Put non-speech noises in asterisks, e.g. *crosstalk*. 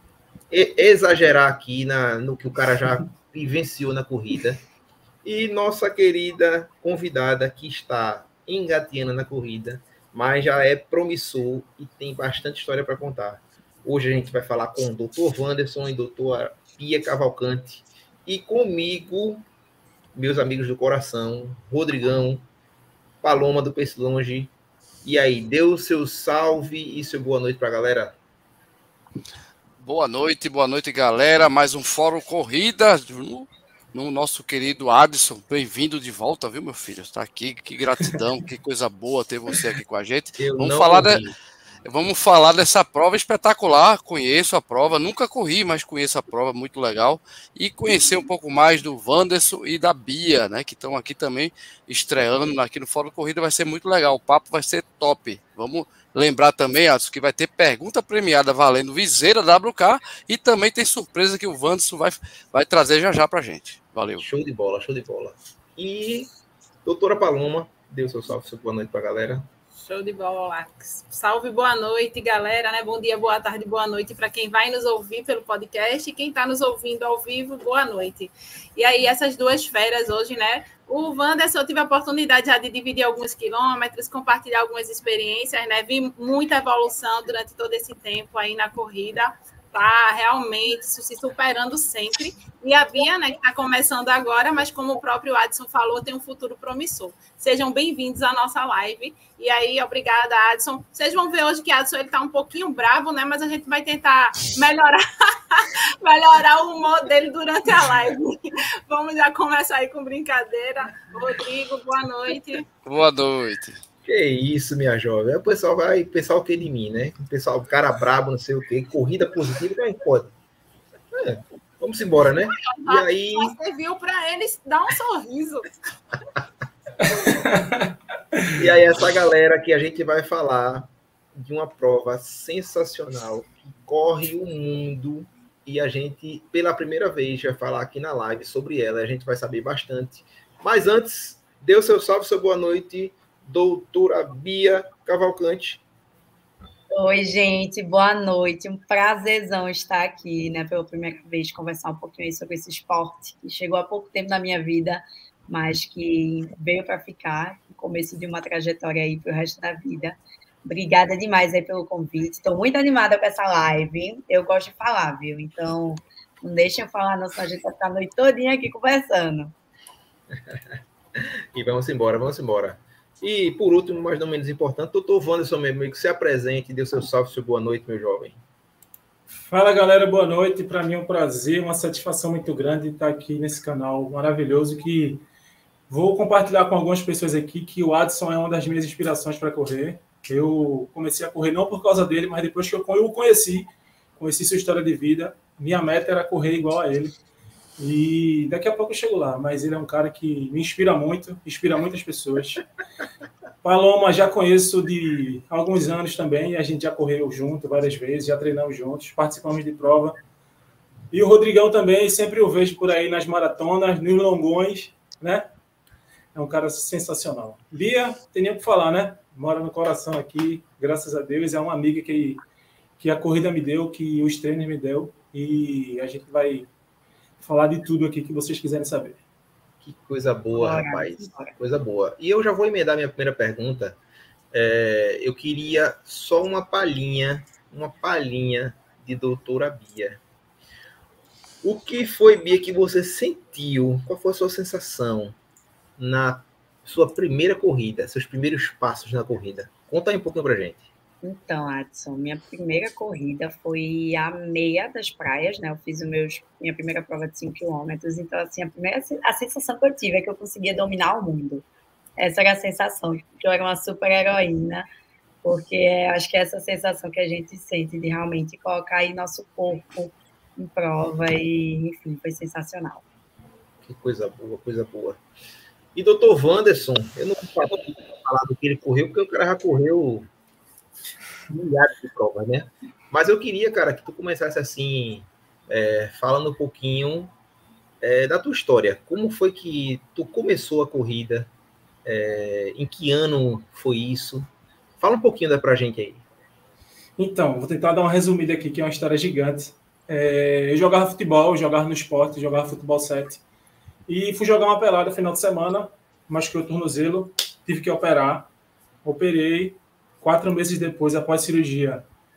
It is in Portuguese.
exagerar aqui na, no que o cara já vivenciou na corrida. E nossa querida convidada que está engateando na corrida, mas já é promissor e tem bastante história para contar. Hoje a gente vai falar com o doutor Wanderson e doutora Pia Cavalcante. E comigo, meus amigos do coração, Rodrigão, Paloma do Pense Longe. E aí, o seu salve e seu boa noite para a galera. Boa noite, boa noite, galera. Mais um Fórum Corrida no, no nosso querido Adson. Bem-vindo de volta, viu, meu filho? Está aqui, que gratidão, que coisa boa ter você aqui com a gente. Eu Vamos falar de, Vamos falar dessa prova espetacular. Conheço a prova, nunca corri, mas conheço a prova, muito legal. E conhecer um pouco mais do Wanderson e da Bia, né? Que estão aqui também estreando aqui no Fórum Corrida, vai ser muito legal. O papo vai ser top. Vamos lembrar também, Adson, que vai ter pergunta premiada valendo viseira WK e também tem surpresa que o Wanderson vai, vai trazer já já pra gente. Valeu. Show de bola, show de bola. E doutora Paloma, deu seu salve, seu boa noite pra galera. Show de bola. Salve, boa noite, galera, né? Bom dia, boa tarde, boa noite para quem vai nos ouvir pelo podcast e quem está nos ouvindo ao vivo, boa noite. E aí, essas duas férias hoje, né? O Wanderson, eu tive a oportunidade já de dividir alguns quilômetros, compartilhar algumas experiências, né? Vi muita evolução durante todo esse tempo aí na corrida está realmente se superando sempre. E a Bia, né, que está começando agora, mas como o próprio Adson falou, tem um futuro promissor. Sejam bem-vindos à nossa live. E aí, obrigada, Adson. Vocês vão ver hoje que Adson está um pouquinho bravo, né? Mas a gente vai tentar melhorar, *laughs* melhorar o humor dele durante a live. Vamos já começar aí com brincadeira. Rodrigo, boa noite. Boa noite. Que isso, minha jovem. o pessoal vai pensar o que de mim, né? O pessoal, cara brabo, não sei o quê, corrida positiva, como é que pode? É, vamos embora, né? E aí. Você viu para eles dar um sorriso. *laughs* e aí, essa galera que a gente vai falar de uma prova sensacional que corre o mundo e a gente, pela primeira vez, vai falar aqui na live sobre ela. A gente vai saber bastante. Mas antes, dê o seu salve, seu boa noite doutora Bia Cavalcante. Oi, gente, boa noite. Um prazerzão estar aqui, né, pela primeira vez, conversar um pouquinho sobre esse esporte que chegou há pouco tempo na minha vida, mas que veio para ficar, começo de uma trajetória aí para o resto da vida. Obrigada demais aí pelo convite. Estou muito animada com essa live. Eu gosto de falar, viu? Então, não deixem eu falar, não, senão a gente vai ficar a noite todinha aqui conversando. *laughs* e vamos embora, vamos embora. E, por último, mas não menos importante, doutor Wanderson, meu amigo, se apresente, dê o seu salve, seu boa noite, meu jovem. Fala, galera, boa noite. Para mim é um prazer, uma satisfação muito grande estar aqui nesse canal maravilhoso que vou compartilhar com algumas pessoas aqui que o Adson é uma das minhas inspirações para correr. Eu comecei a correr não por causa dele, mas depois que eu o conheci, conheci sua história de vida, minha meta era correr igual a ele. E daqui a pouco eu chego lá, mas ele é um cara que me inspira muito, inspira muitas pessoas. Paloma já conheço de alguns anos também, a gente já correu junto várias vezes, já treinamos juntos, participamos de prova. E o Rodrigão também, sempre o vejo por aí nas maratonas, nos longões, né? É um cara sensacional. Bia, tem nem o que falar, né? Mora no coração aqui, graças a Deus. É uma amiga que, que a corrida me deu, que os treinos me deu. E a gente vai falar de tudo aqui que vocês quiserem saber. Que coisa boa, Bora, rapaz. Bora. Coisa boa. E eu já vou emendar minha primeira pergunta. É, eu queria só uma palhinha, uma palhinha de doutora Bia. O que foi, Bia, que você sentiu? Qual foi a sua sensação na sua primeira corrida, seus primeiros passos na corrida? Conta aí um pouquinho pra gente. Então, Adson, minha primeira corrida foi a meia das praias, né? Eu fiz o meus, minha primeira prova de 5 quilômetros, então, assim, a primeira a sensação que eu tive é que eu conseguia dominar o mundo. Essa era a sensação, que eu era uma super heroína, porque acho que é essa sensação que a gente sente de realmente colocar aí nosso corpo em prova e, enfim, foi sensacional. Que coisa boa, coisa boa. E doutor Wanderson, eu não vou falar do que ele correu, porque o cara já correu milhares de provas, né? Mas eu queria, cara, que tu começasse assim, é, falando um pouquinho é, da tua história. Como foi que tu começou a corrida? É, em que ano foi isso? Fala um pouquinho da pra gente aí. Então, vou tentar dar uma resumida aqui, que é uma história gigante. É, eu jogava futebol, jogava no esporte, jogava futebol 7. E fui jogar uma pelada no final de semana, machuquei o tornozelo, tive que operar. Operei. Quatro meses depois, após cirurgia,